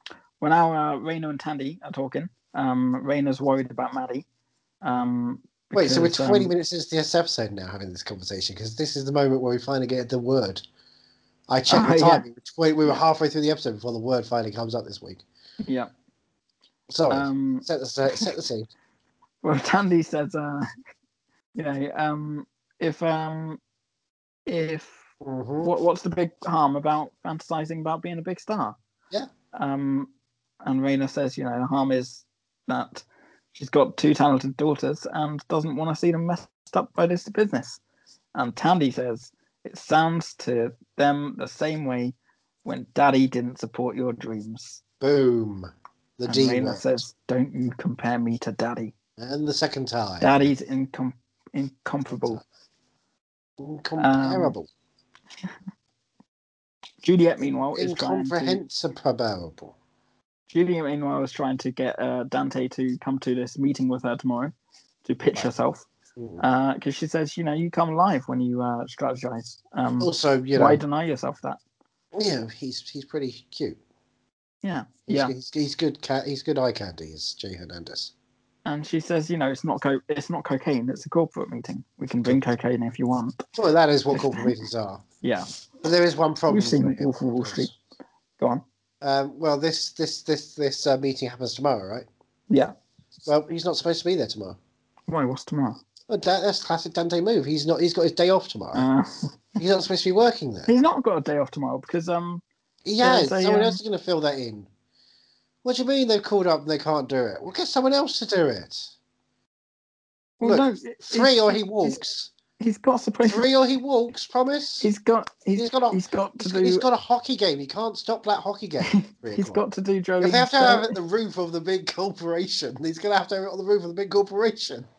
well, now uh, Raina and Tandy are talking. Um, Raina's worried about Maddie. Um, Wait, so we're because, 20 um, minutes into this episode now having this conversation because this is the moment where we finally get the word. I checked Ah, the yeah. time. it was twen- We were halfway through the episode before the word finally comes up this week. Yeah. Sorry. Um, set, the, set the scene. well, Tandy says, uh, you know, um, if um, if Mhm. what, what's the big harm about fantasizing about being a big star? Yeah. Um, and Raina says, you know, the harm is that she's got two talented daughters and doesn't want to see them messed up by this business. And Tandy says, it sounds to them the same way when daddy didn't support your dreams. Boom. The and D Raina word. says, don't you compare me to daddy. and the second time. Daddy's incom- incomparable. Incomparable. Juliet, meanwhile, is trying to Incomprehensible. Julia, meanwhile, was trying to get uh, Dante to come to this meeting with her tomorrow to pitch Right. herself Mm. because she says, you know, you come alive when you uh, strategize. Um, Also, you know, why deny yourself that? you know, he's he's pretty cute. Yeah, He's, yeah. he's, he's good. Ca- he's good eye candy. Is Jay Hernandez? And she says, you know, it's not co- it's not cocaine. It's a corporate meeting. We can bring cocaine if you want. Well, that is what corporate meetings are. Yeah, But there is one problem. we've seen with it. Wolf of Wall Street. Go on. Um, well, this this this this uh, meeting happens tomorrow, right? Yeah. Well, he's not supposed to be there tomorrow. Why? What's tomorrow? Well, that, that's classic Dante move. He's not. He's got his day off tomorrow. Uh, he's not supposed to be working there. he's not got a day off tomorrow because um He Yeah, has. so, someone um, else is going to fill that in. What do you mean they've called up and they can't do it? Well, get someone else to do it. well, Look, no, Three he's- or he walks. he's got supposed Three or he walks. Promise. he's got he's got a he's got to he's- do he's got a hockey game. He can't stop that hockey game. Three He's o'clock. got to do Jolene's. If they have to have therapy- it at the roof of the big corporation, he's going to have to have it on the roof of the big corporation.